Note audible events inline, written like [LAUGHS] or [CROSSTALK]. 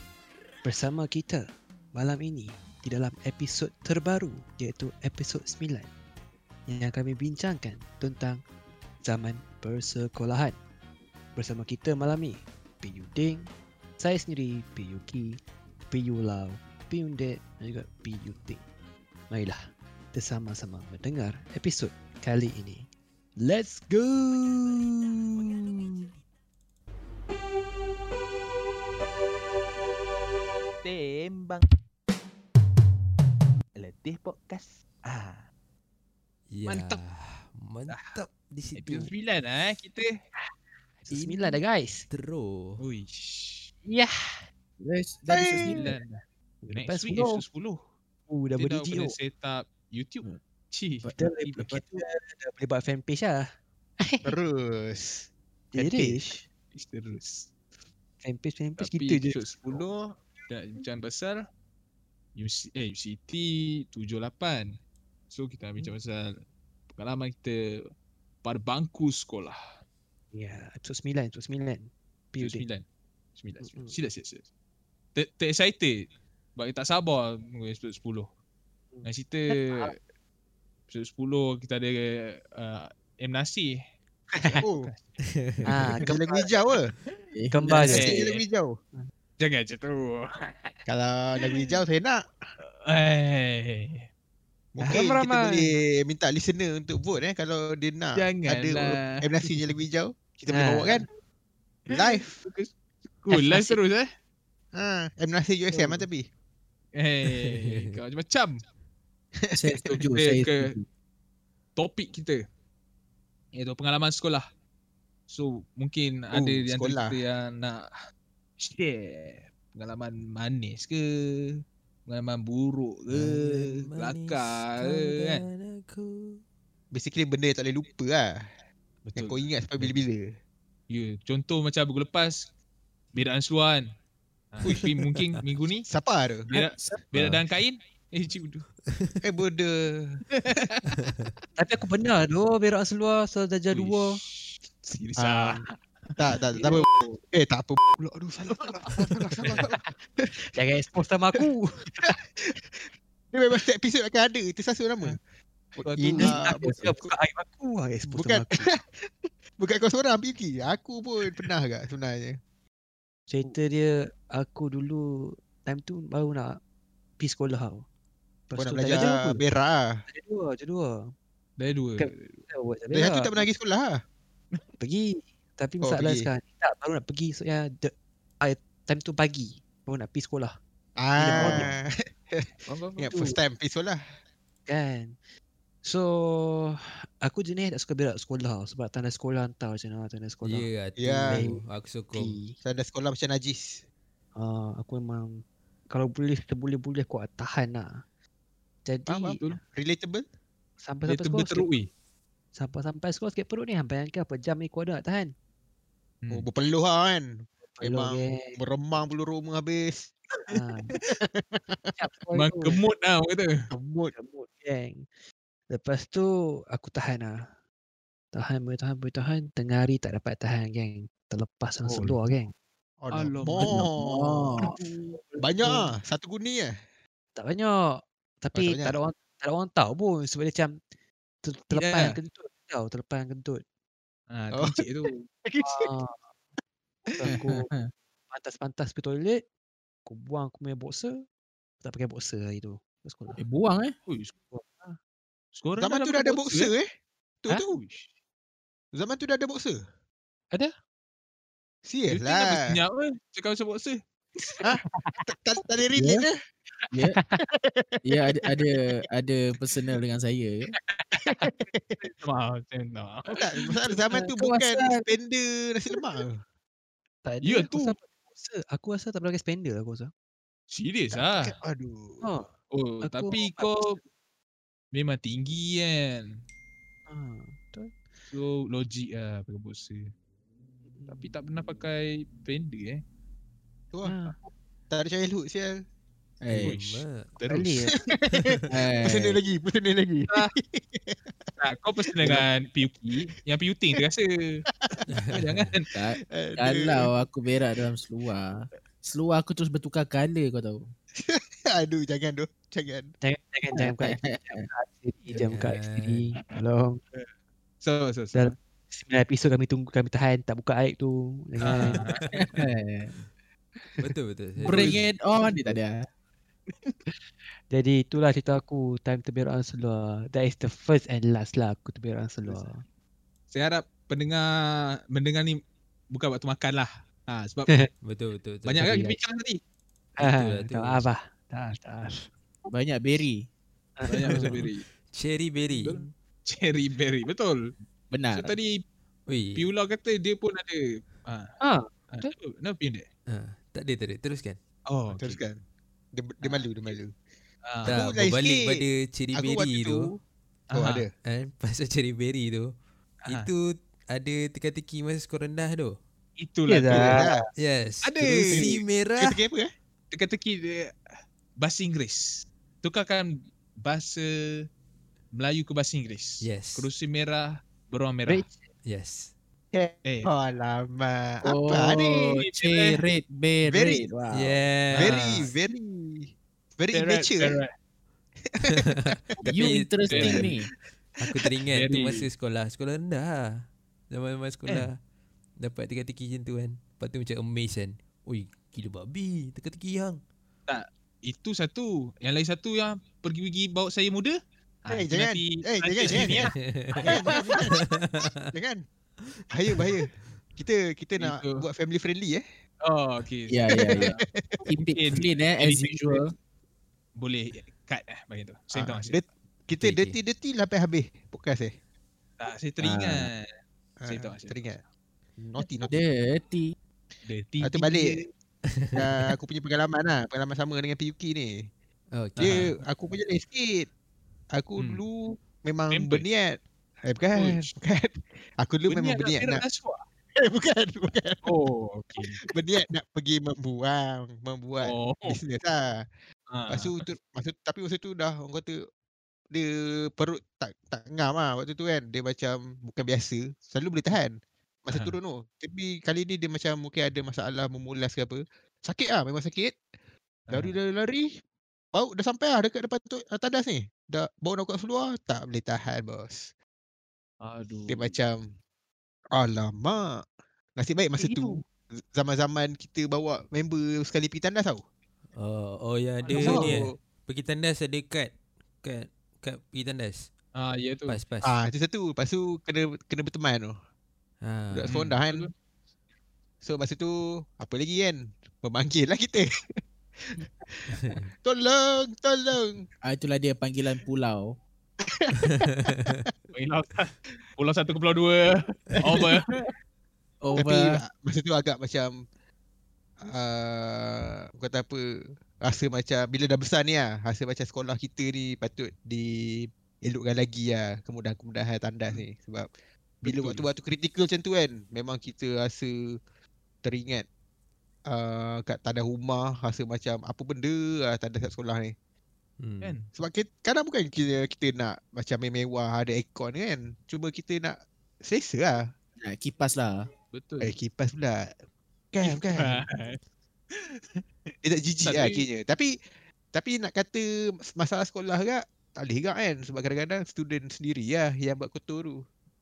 Bersama kita malam ini di dalam episod terbaru iaitu episod 9 yang kami bincangkan tentang zaman persekolahan. Bersama kita malam ni PU Ding, saya sendiri PU Ki, PU Lau, PU Dek dan juga PU Ting. Marilah kita sama-sama mendengar episod kali ini. Let's go! Tembang Letih podcast Ah, Ya, Mantap. Mantap di situ. Episod 9 lah eh kita. Episod 9 dah guys. Terus. Uish. Yah. Guys, Dah dah episod episode [LAUGHS] 9 9 dah. Lepas Next week 10. episod 10. Oh, dah Hmm. Kita dah berdigit. boleh oh. set up YouTube. Cih. Kita boleh Begitu kita dah boleh buat fanpage lah. terus. Fanpage. Terus Terus. Fanpage fanpage Tapi kita je. episod 10 dah bincang pasal UC, eh, UCT 78. So kita nak bincang Hmm. pasal pengalaman kita pada bangku sekolah. Ya, episod 9, episod 9. Building. Episod Mm-mm. 9. 9. Sila sila sila. Ter, ter excited. Sebab kita tak sabar tunggu episod 10. Nak cerita episod 10 kita ada uh, M Nasir. Oh, Ah, ada kembar, lagu hijau ke? kembar Ada je. Nasib. lagu hijau. Jangan macam tu. Kalau lagu hijau saya nak. Eh. Mungkin kita Ramai-ramai. boleh minta listener untuk vote eh kalau dia nak Janganlah. ada M Nasir je lagu hijau. Kita boleh Ah. bawa kan? Live. Cool lah terus eh. Ha, M Nasir USM lah tapi. Eh, kau macam-macam [LAUGHS] Saya setuju, Kita saya ke- setuju. topik kita. Iaitu pengalaman sekolah. So, mungkin ada di Oh, antara sekolah. kita yang nak share pengalaman manis ke, pengalaman buruk ke, kelakar ke kan. Basically benda yang tak boleh lupa lah. Yang kau Betul. ingat sampai bila-bila. Ya, contoh macam minggu lepas bedaan seluar kan. Ha, tapi mungkin minggu [LAUGHS] ni Siapa tu? bedak bedak Ah. dan kain. Eh, cik Eh bodoh. Tapi aku benar tu berak seluar saja dua. Serius Ah, ah. tak, tak, tak, apa. Eh tak apa pula. Aduh salah, salah, salah, salah, salah. Jangan expose sama aku. Dia memang setiap episod akan ada. Itu satu nama. Ini Ah, aku sudah buka aib aku. ah, Expose Bukan. sama aku. [LAUGHS] Bukan kau seorang Piki. Aku pun pernah agak sebenarnya. Cerita dia aku dulu time tu baru nak pergi sekolah tau. Lepas Kau nak tu belajar darjah apa? berak lah. Darjah dua, darjah dua. Dah dua. Kan. Kita buat darjah Dah tu berak. tak pernah pergi sekolah lah. Pergi Tapi Oh, masalah pergi. sekarang ni, Tak baru nak pergi So ya the, I, Time tu pagi Baru nak pergi sekolah Ah, Faham, faham, faham. ya, first time pergi sekolah. Kan So Aku jenis tak suka berak sekolah Sebab tanda sekolah hantar macam mana Tanda sekolah yeah. Ya, tu. Ya. Aku sokong. Pergi Saya dah sekolah macam najis. uh, Aku memang Kalau boleh Terboleh-boleh Aku tak tahan lah Jadi Faham, Betul. Relatable? Dia Sampai-sampai sekolah terberteruk sikit, weh. Sampai-sampai sekolah sikit perut ni Bayangkan apa jam ni Kau dah nak tahan Hmm. Oh, berpeluh lah kan. Memang Belum, eh. meremang bulu rumah habis. [LAUGHS] Ha. Siap sekolah Memang tu. gemut lah orang kata. Gemut Gemut geng Lepas tu Aku tahan lah Tahan boleh tahan boleh tahan Tengah hari tak dapat tahan geng Terlepas dalam Oh. seluar geng Alamak. Oh, Alamak. Banyak ah, satu guni ah. Tak banyak Tapi tak tak, ada orang Tak ada orang tahu pun Sebab dia macam ter, Terlepas Tidak. yeah. kentut tau Terlepas yang kentut Ha, Oh. kecil tu. ah. So, [LAUGHS] Aku pantas-pantas pergi toilet Aku buang aku punya boxer Aku tak pakai boxer hari tu ke sekolah. Eh, buang eh. Ui, lah. skor Zaman tu dah ada boxer eh. Tu Ha? tu. Zaman tu dah ada boxer. Ada? Serius Kenapa lah. senyap eh? Cakap pasal boxer. Tak- Tak tak ada relate eh? ke? Ya ada ada ada personal dengan saya. ya. Wow, tenang. Tak, masalah zaman tu Kau bukan asal- spender nasi lemak. Tak ada lah, Ya, aku tu. rasa tak pakai boxer. Aku rasa tak pernah pakai spender aku rasa. Serius lah. Kan? Aduh. Ha. Oh, Aku tapi hormat kau memang tinggi kan. Ha. Betul. So, logik lah pakai boxer. Tapi tak pernah pakai fender eh. lah, Ha. Tak ada childhood sial. Eh, Uish. Mak. [LAUGHS] Terus. Pelik eh. eh, Pusing lagi, pusing lagi. Tak, kau personal dengan Piuki. Yang Piuting terasa. Kau jangan. Tak, kalau aku berak dalam seluar, seluar aku terus bertukar colour kau tahu. [LAUGHS] Aduh, jangan doh. Jangan. Jangan jangan jangan Eh, buka [LAUGHS] sendiri, jangan buka sendiri. Tolong. So, so, so. Dalam 9 episod kami tunggu kami tahan tak buka aib tu. Jangan. Ah. Betul betul. Saya- Eh. Bring it on Dia tak ada [LAUGHS] Jadi itulah cerita aku time terberak dalam seluar. That is the first and last lah aku terberak dalam seluar. Saya harap pendengar mendengar ni bukan waktu makan lah. Ha, sebab Betul betul. betul. banyak kan tadi kita lah. bincang tadi. lah, Ah, tu. tak apa. Tak tak. Banyak berry Banyak [LAUGHS] pasal berry. Cherry berry. Betul. Cherry berry. Betul. So Ah, Benar tadi Wih. Piula kata dia pun ada. Ha. Ha, Ha, Kenapa pindah? Ha, tak ada tak ada. Teruskan. Oh, okay. Teruskan. Dia, dia malu, dia malu. Ha. Tak, lain berbalik sikit. pada cherry Aku berry waktu tu. tu. Oh, Aha. ada. Eh, [LAUGHS] pasal cherry berry tu. Aha. Itu ada teka-teki masa skor rendah tu. Ya, Itulah tu. dah. Ya. Yes. Ada. Kerusi merah. Kata apa eh? Teka-teki dia bahasa Inggeris. Tukarkan bahasa Melayu ke bahasa Inggeris. Yes. Kerusi merah, beruang merah. Yes. Eh, Ah, Alamak. Oh Apa ni? ya. Cerit Berry. berry Wow Yeah. Very, very. Very Terrat, immature. Kan? terrat. You Tapi- interesting ni Berry. Aku teringat tu Very. masa sekolah. Sekolah rendah. lah. Zaman-zaman sekolah. Dapat teka-teki macam tu kan. Lepas tu macam amazed kan. Ui, gila babi. Teka-teki hang. Itu satu. Yang lain satu yang pergi-pergi bawa saya muda. Ah, Eh, itu jangan. nanti Eh, nanti jangan, sini, jangan. Jangan, jangan, jangan. Jangan. Bahaya, bahaya. Kita kita nak Itu. buat family friendly eh. eh. Oh, okay. Ya ya [LAUGHS] ya Keep it Mungkin- clean eh As mungkin- usual Boleh cut eh bagi tu. Saya tak Ah, masih. dia- Kita Okay, okay. dirty-dirty lah sampai habis podcast eh. Tak, Ah, saya teringat. Saya Ah, tak masuk. Teringat. Naughty, [LAUGHS] naughty. Dirty Dirty. Ah, tu balik. Ah, aku punya pengalaman lah. Pengalaman sama dengan PUK ni. [LAUGHS] Okay. Dia aku punya lain sikit. Aku Hmm. dulu memang Pampered. berniat. [LAUGHS] Eh bukan, Ui. bukan. Aku dulu memang berniat lah, nak [LAUGHS] eh, bukan, bukan. Oh, okay. Berniat nak pergi membuang, membuat Oh. bisnes lah. Ha. Lepas [LAUGHS] tu, tu masa, tapi masa tu dah orang kata dia perut tak tak ngam lah waktu tu kan. Dia macam bukan biasa. Selalu boleh tahan. Masa Aha. turun tu. Tapi kali ni dia macam mungkin ada masalah memulas ke apa. Sakit ah memang sakit. Lari lari lari. Bau dah sampai lah dekat depan tu ah, tandas ni. Dah bau nak kat seluar tak boleh tahan bos. Aduh. Oh. Dia macam alamak. Nasib baik masa tu z- zaman-zaman kita bawa member sekali pergi tandas tau. Oh, oh ya. Dia Alamak. ni. eh. Pergi tandas ada kad. Kad. Kad pergi tandas. Ah, ya tu. Pas, pas. Ah, itu satu. Lepas tu kena kena berteman tu. Ha. Budak Hmm, sekolah kan. betul. So masa tu apa lagi kan? Memanggil lah kita. tolong, tolong. Ah, itulah dia panggilan pulau. Pulau, [LAUGHS] pulau satu ke pulau dua. Over. Tapi [LAUGHS] Over. ah, masa tu agak macam uh, kata apa rasa macam bila dah besar ni lah rasa macam sekolah kita ni patut di elokkan lagi lah kemudahan-kemudahan tandas ni sebab bila Betul. waktu-waktu kritikal macam tu kan memang kita rasa teringat uh, kat tandas rumah rasa macam apa benda lah tandas kat sekolah ni Hmm. Kan? Sebab kita, kadang bukan kita, kita nak macam mewah ada aircon kan. Cuma kita nak selesa lah. Nak kipas lah. Betul. Eh kipas pula. [LAUGHS] Kan bukan. Dia tak jijik Tapi- lah akhirnya. Tapi tapi nak kata masalah sekolah juga tak boleh juga kan sebab kadang-kadang student sendiri lah yang buat kotor tu.